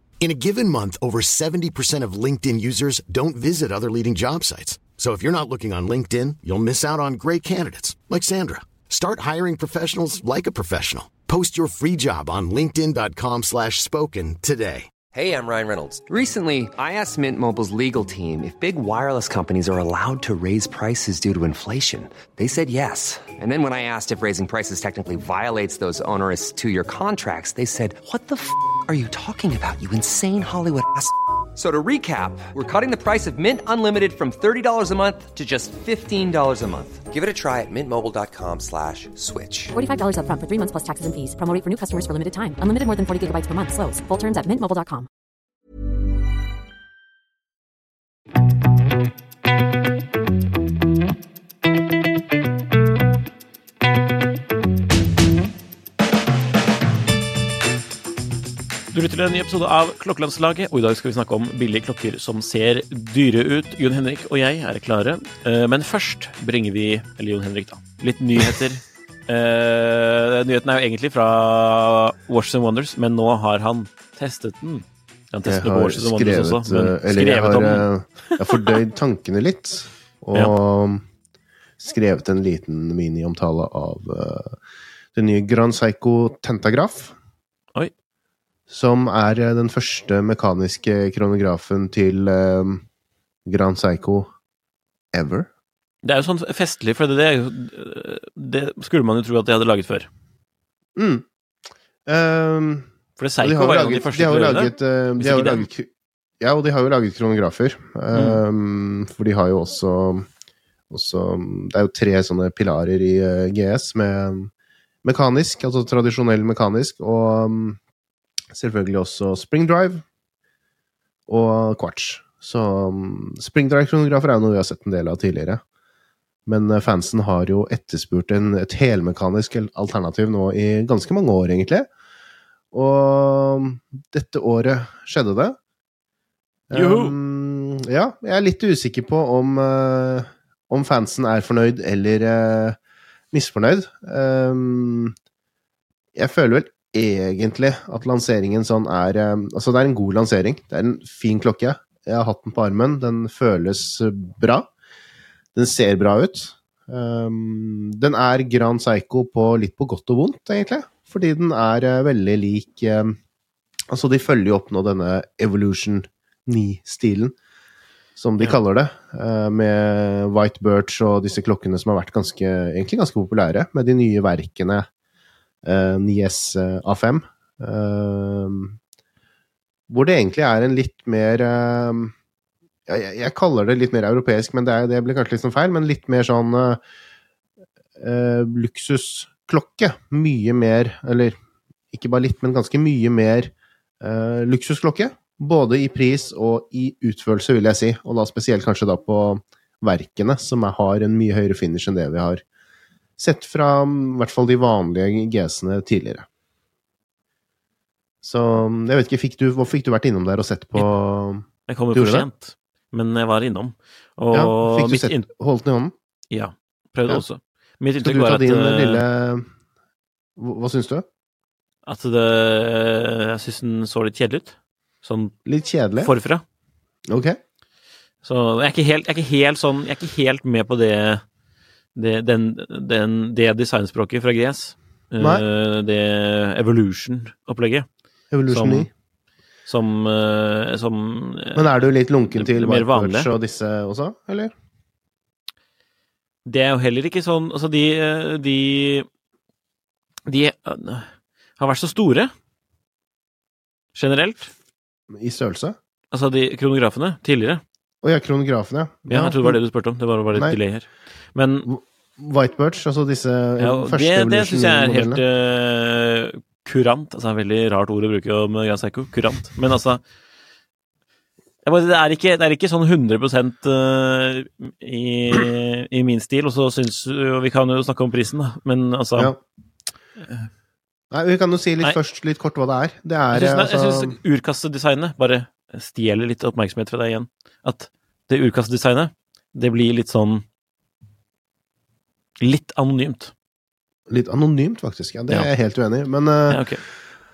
In a given month, over 70% of LinkedIn users don't visit other leading job sites. So if you're not looking on LinkedIn, you'll miss out on great candidates like Sandra. Start hiring professionals like a professional. Post your free job on linkedin.com/spoken today. Hey, I'm Ryan Reynolds. Recently, I asked Mint Mobile's legal team if big wireless companies are allowed to raise prices due to inflation. They said yes. And then when I asked if raising prices technically violates those onerous two-year contracts, they said, "What the f*** are you talking about? You insane Hollywood ass." So to recap, we're cutting the price of Mint Unlimited from $30 a month to just $15 a month. Give it a try at mintmobile.com slash switch. $45 upfront for three months plus taxes and fees. Promo for new customers for limited time. Unlimited more than 40 gigabytes per month. Slows. Full terms at mintmobile.com. Du lytter til en ny episode av Klokkelandslaget, og i dag skal vi snakke om billige klokker som ser dyre ut. Jon Henrik og jeg er klare, Eh, men først bringer vi Eller Jon Henrik, da. Litt nyheter. uh, nyheten er jo egentlig fra Watches and Wonders, men nå har han testet den. Han testet jeg har Watches and Wonders også, men eller skrevet jeg skrevet har, om den. eh, jeg har fordøyd tankene litt, og skrevet en liten miniomtale av uh, den nye Grand Psycho Tentagraf. Oi. Som er eh, den første mekaniske kronografen til eh, Grand Psycho ever. Det er jo sånn festlig, for det, det, skulle man jo tro at de hadde laget før. Mm. Um, For det de jo var jo en av de laget, første de har jo laget, eh, de har jo laget Ja, og de har jo laget kronografer. Um, For de har jo også, også Det er jo tre sånne pilarer i uh, GS med mekanisk, altså tradisjonell mekanisk, og um, selvfølgelig også spring drive og quartz. Så um, spring drive-kronografer er jo noe vi har sett en del av tidligere. Men eh, fansen har jo etterspurt en, et helmekanisk alternativ nå i ganske mange år, egentlig. Og dette året skjedde det. Juhu! Um, ja, jeg er litt usikker på om, uh, om fansen er fornøyd eller uh, misfornøyd. Um, jeg føler vel egentlig at lanseringen sånn er eh, Altså, det er en god lansering. Det er en fin klokke. Jeg har hatt den på armen. Den føles bra. Den ser bra ut. Um, den er Grand Psycho på litt på godt og vondt, egentlig. Fordi den er eh, veldig lik um, Altså, de følger jo opp nå denne Evolution 9-stilen, som de Ja. kaller det. Uh, med White Birch og disse klokkene som har vært ganske, egentlig ganske populære, med de nye verkene 9S eh, A5. eh, hvor det egentlig er en litt mer eh, jeg, jeg kaller det litt mer europeisk, men det, er, det blir kanskje litt sånn feil, men litt mer sånn uh, uh, luksusklokke. Mye mer, eller ikke bare litt, men ganske mye mer uh, luksusklokke. Både i pris og i utførelse, vil jeg si. Og da spesielt kanskje da på verkene, som har en mye høyere finish enn det vi har sett fra i hvert fall de vanlige GS-ene tidligere. Så mm, jeg vet ikke, fikk du, hvorfor fikk du vært innom der og sett på Jeg kom jo for sent, men jeg var innom. Og ja, Fikk du sett, inn- holdt den i hånden? Ja, prøvde Ja. også. Mitt Skal du ta din at, lille Hva, hva syns du? at det Jeg syns den så litt kjedelig ut. Sånn Litt kjedelig? forfra. Ok. Så jeg er ikke helt, jeg er ikke helt sånn Jeg er ikke helt med på det det, den, den, det designspråket fra GS. Eh, Nei. det Evolution-opplegget. Evolution Som- 9. Som, eh, som eh, Men er du litt lunken til blir mer White og disse også, eller? Det er jo heller ikke sånn Altså, de De, de har vært så store generelt. I størrelse? Altså de kronografene tidligere. Å ja, kronografen, ja. Ja, jeg trodde det var det du spurte om. Det var bare litt Nei. delay her. Men White Birch, altså disse ja, første det, det syns jeg er helt 9-modellene. øh, kurant. Altså, et veldig rart ord å bruke om Jan Seiko. Kurant. Men altså jeg bare, det, er ikke, det er ikke sånn 100% øh, i, i min stil, og så syns og Vi kan jo snakke om prisen, da, men altså ja. Nei, Vi kan jo si litt Nei. først litt kort hva det er. Det er Jeg syns, altså, syns bare stjeler litt oppmerksomhet fra deg igjen. At det urkastdesignet, det blir litt sånn Litt anonymt. litt anonymt, faktisk. Ja, det Ja. er jeg helt uenig i. Men uh, Ja, okay.